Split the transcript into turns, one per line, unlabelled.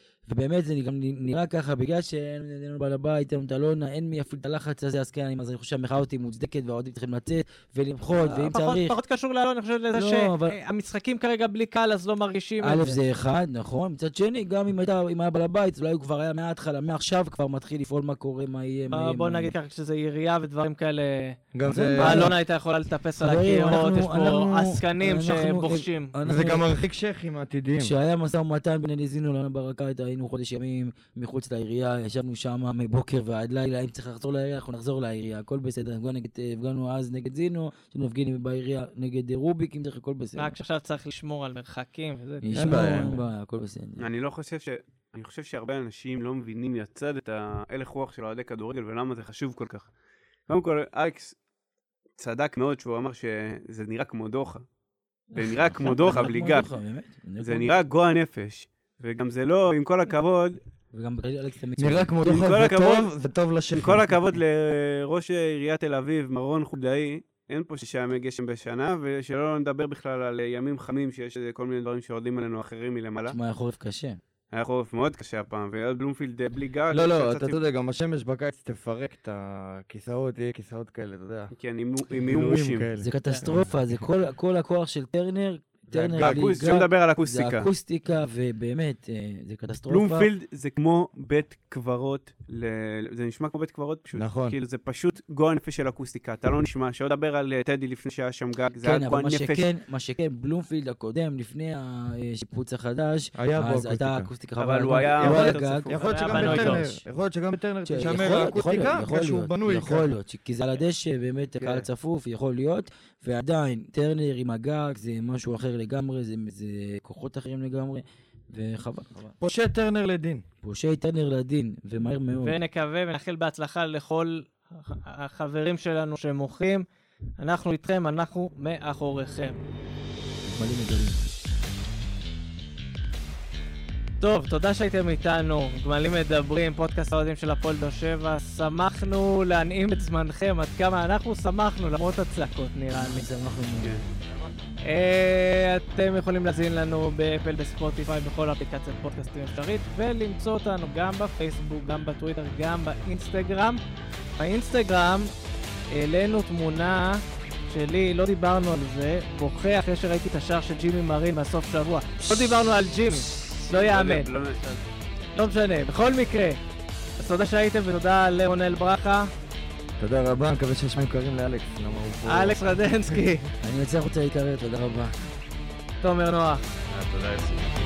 ובאמת זה גם נראה ככה, בגלל שאין לנו בעל הבית, אין לנו את אלונה, אין מי יפעיל את הלחץ הזה, אז כן, אז אני חושב שהמחאה אותי מוצדקת והאוהדים צריכים לצאת ולמחות, ואם
אה, פחות-
צריך...
פחות קשור לאלון, אני חושב לזה
לא, אבל-
שהמשחקים כרגע בלי קהל, אז לא מרגישים
א'
את זה.
זה אחד, נכון, מצד שני, גם אם היה בעל הבית, אולי הוא כבר היה מההתחלה, מעכשיו כבר מתחיל לפעול מה קורה, מה יהיה, מה
אה,
יהיה.
בוא נגיד ככה, כשזה עירייה ודברים כאלה,
גם
זה.
אלונה הייתה יכולה לטפס על הקירות,
אנחנו-
יש פה
אנחנו-
עסקנים שבוחשים.
זה גם מרחיק שייחים עתידיים.
כשהיה משא ומתן בין אליזינו לאלונה ברקת, היינו חודש ימים מחוץ לעירייה, ישבנו שם מבוקר ועד לילה, אם צריך לחזור לעירייה, אנחנו נחזור לעירייה, הכל בסדר. הפגנו הפגנו אז נגד זינו, יש לנו מפגינים בעירייה נגד רוביק, אם צריך, הכל בסדר.
רק שעכשיו צריך לשמור על מרחקים וזה.
נשמע,
בעיה.
אין בעיה, הכל בסדר.
אני לא חושב ש... אני חושב שהרבה אנשים לא מבינים מהצד את ההלך רוח של אוהדי כדורגל ולמה זה חשוב כל כך. קודם כל, אלכס צדק מאוד שהוא אמר שזה נראה כמו דוחה. זה נראה כמו דוחה בלי גג. זה נראה גועל נפש. וגם זה לא, עם כל הכבוד,
וגם אלכס תמיד
נראה כמו
עם
דוחה,
כל
זה
הכבוד-
טוב, זה טוב לשייחים.
עם כל הכבוד לראש עיריית תל אביב, מרון חולדאי, אין פה שישה ימי גשם בשנה, ושלא נדבר בכלל על ימים חמים שיש כל מיני דברים שיורדים עלינו אחרים מלמעלה.
תשמע, היה חורף קשה.
היה חורף מאוד קשה הפעם, ועוד בלומפילד בלי גג.
לא, לא, אתה יודע, גם השמש בקיץ תפרק את הכיסאות, יהיה כיסאות כאלה, אתה יודע.
כן, עם.
כאלה.
זה קטסטרופה, זה כל- כל הכוח של טרנר, טרנר
שלא לדבר על
זה
אקוסטיקה.
אקוסטיקה, ובאמת, אה, זה קטסטרופה.
בלומפילד זה כמו בית קברות, ל- זה נשמע כמו בית קברות פשוט.
נכון.
כאילו זה פשוט גועל נפש של אקוסטיקה, אתה לא נשמע, שלא לדבר על אה, טדי לפני שהיה שם גג, זה
כן,
היה
אבל
גועל
מה
נפש.
שכן, מה שכן, בלומפילד הקודם, לפני השיפוץ החדש,
היה בו
אז הייתה
אקוסטיקה.
אקוסטיקה
אבל הוא. היה.
יכול להיות שגם בטרנר,
טוב.
יכול להיות שגם בטרנר
ש- יכול
תשמר האקוסטיקה,
יכול
בגלל שהוא
להיות,
בנוי
יכול
ככה.
להיות, כי זה על הדשא, באמת,
כן.
הקהל צפוף, יכול להיות, ועדיין, טרנר עם הגג זה משהו אחר לגמרי, זה- זה כוחות אחרים לגמרי, וחבל, חבל.
פושע טרנר לדין.
פושעי טרנר לדין, ומהר מאוד.
ונקווה ונאחל בהצלחה לכל הח- החברים שלנו שמוחים. אנחנו איתכם, אנחנו מאחוריכם.
מלא מגלים.
טוב, תודה שהייתם איתנו. גמלים מדברים, פודקאסט האוהדים של הפועל באר שבע. שמחנו להנעים את זמנכם, עד כמה אנחנו שמחנו, למרות הצעקות נראה לי.
שמחנו מאוד.
אה, אתם יכולים להזין לנו באפל, בספוטיפיי, בכל אפליקציית פודקאסטים אפשרית, ולמצוא אותנו גם בפייסבוק, גם בטוויטר, גם באינסטגרם. באינסטגרם העלינו תמונה שלי, לא דיברנו על זה, בוכה אחרי שראיתי את השער של ג'ימי מרין מהסוף שבוע. לא דיברנו על ג'ימי, לא יאמן.
לא- לא-
לא משנה, בכל מקרה. אז תודה שהייתם ותודה לרונל ברכה,
תודה רבה, מקווה שיש מים קרים לאלכס, למה הוא פה.
אלכס רדנסקי,
אני יוצא החוצה להיקרא, תודה רבה.
תומר נוח.
אה, תודה, יוסי.